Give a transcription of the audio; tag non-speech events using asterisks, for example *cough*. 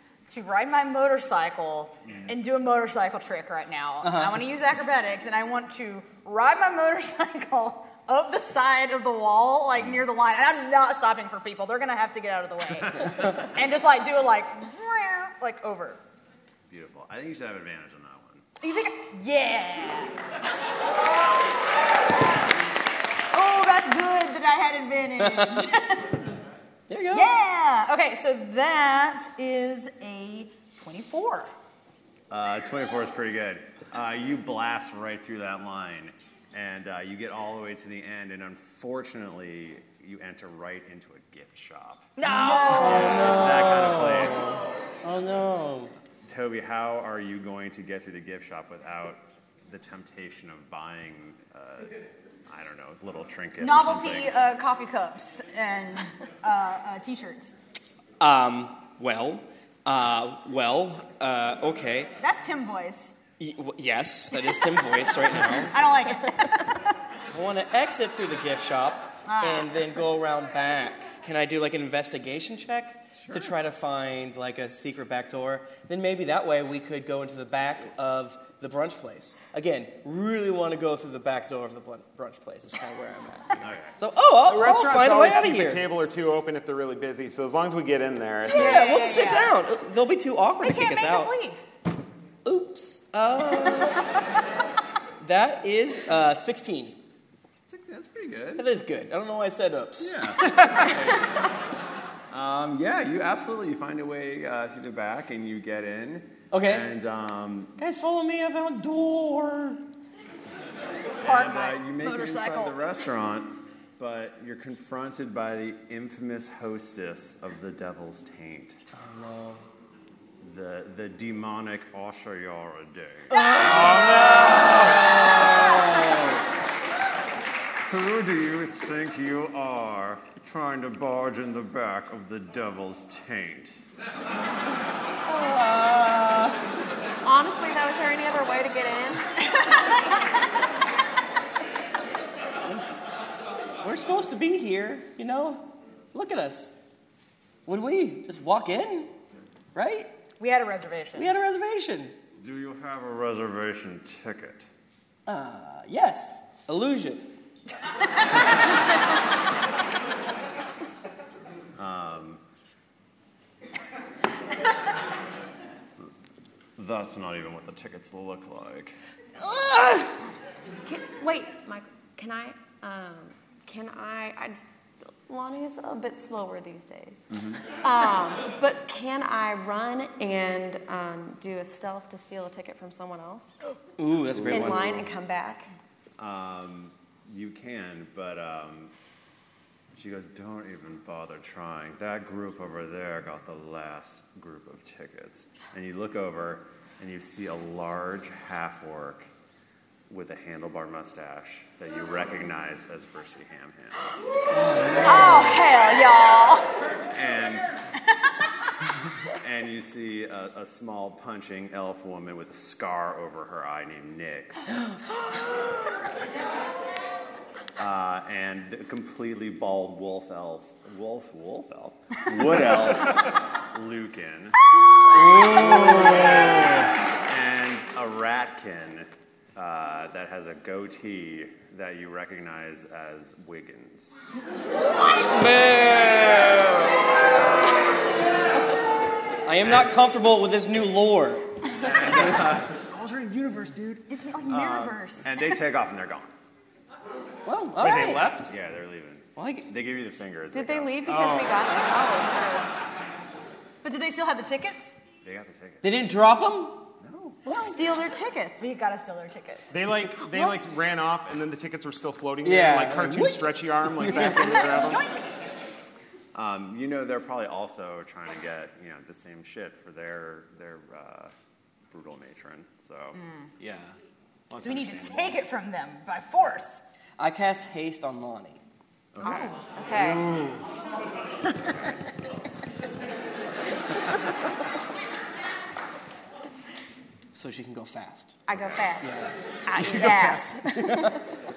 to ride my motorcycle and do a motorcycle trick right now. Uh-huh. I want to use acrobatics and I want to ride my *laughs* motorcycle up the side of the wall, like near the line. And I'm not stopping for people. They're going to have to get out of the way. and just like do it like, like over. Beautiful. I think you should have advantage on that one. You think? Yeah. oh, that's good that I had advantage. *laughs* there you go. Yeah. Okay, so that is a 24. Uh, 24 is pretty good. Uh, you blast right through that line, and uh, you get all the way to the end, and unfortunately, you enter right into a gift shop. No. It's that kind of place. Oh no. Toby, how are you going to get through the gift shop without the temptation of buying, uh, I don't know, little trinket? or Novelty something? uh, coffee cups and uh, uh, t-shirts. Um, well, uh, well, uh, okay. That's Tim voice. Y- w- yes, that is Tim's voice right now. I don't like it. I want to exit through the gift shop Ah. and then go around back. Can I do like an investigation check to try to find like a secret back door? Then maybe that way we could go into the back of the brunch place. Again, really want to go through the back door of the brun- brunch place. Is kind of where I'm at. Okay. So, oh, The I'll, I'll restaurants find a way always out of keep here. a table or two open if they're really busy, so as long as we get in there. I think- Yeah, we'll sit down. They'll be too awkward to kick us out. Oops. Uh, *laughs* that is uh, 16. 16, that's pretty good. That is good. I don't know why I said oops. Um, yeah, you absolutely find a way uh, through the back and you get in. Okay. And, um, *laughs* Guys, follow me. I found door. and, uh, you make it motorcycle. inside the restaurant, but you're confronted by the infamous hostess of the Devil's Taint. Oh, no. The, the demonic Oshayara *laughs* Day. Ah! Who do you think you are trying to barge in the back of the Devil's Taint? Honestly, though, is there any other way to get in? We're supposed to be here, you know? Look at us. Would we just walk in? Right? *laughs* We had a reservation. We had a reservation. Do you have a reservation ticket? Uh, yes. Illusion. Um, that's not even what the tickets look like. *laughs* Can, wait, Mike. Can I? Um, can I, I? Lonnie's a bit slower these days. Mm-hmm. Um, but can I run and um, do a stealth to steal a ticket from someone else Ooh, that's a great in one. line and come back? Um, you can, but um, she goes, don't even bother trying. That group over there got the last group of tickets. And you look over and you see a large half orc with a handlebar mustache that you recognize as Percy Ham Oh hell, y'all. and and you see a, a small punching elf woman with a scar over her eye named *gasps* Nyx. *gasps* Uh, and the completely bald wolf elf, wolf wolf elf, wood elf, Lucan, and a ratkin uh, that has a goatee that you recognize as Wiggins. I am not comfortable with this new *laughs* lore. It's an alternate universe, dude. It's like Mirrorverse. and they take off and they're gone. Well, all right. left? Yeah, they're leaving. They give you the finger. It's Did like, they leave because we Oh. got oh. them? But did they still have the tickets? they got the ticket. They didn't drop them? steal their tickets. We gotta steal their tickets. They like they like ran off, and then the tickets were still floating. Yeah, Yeah, like like, cartoon what? stretchy *laughs* arm, like *laughs* back in the gravel. Um, you know, they're probably also trying to get you know the same shit for their their uh, brutal matron. So Mm. yeah, So we need to take it from them by force. I cast haste on Lonnie. Oh, okay. Oh, *laughs* so she can go fast. I go fast. Ah, *laughs* I You eat go ass. *laughs*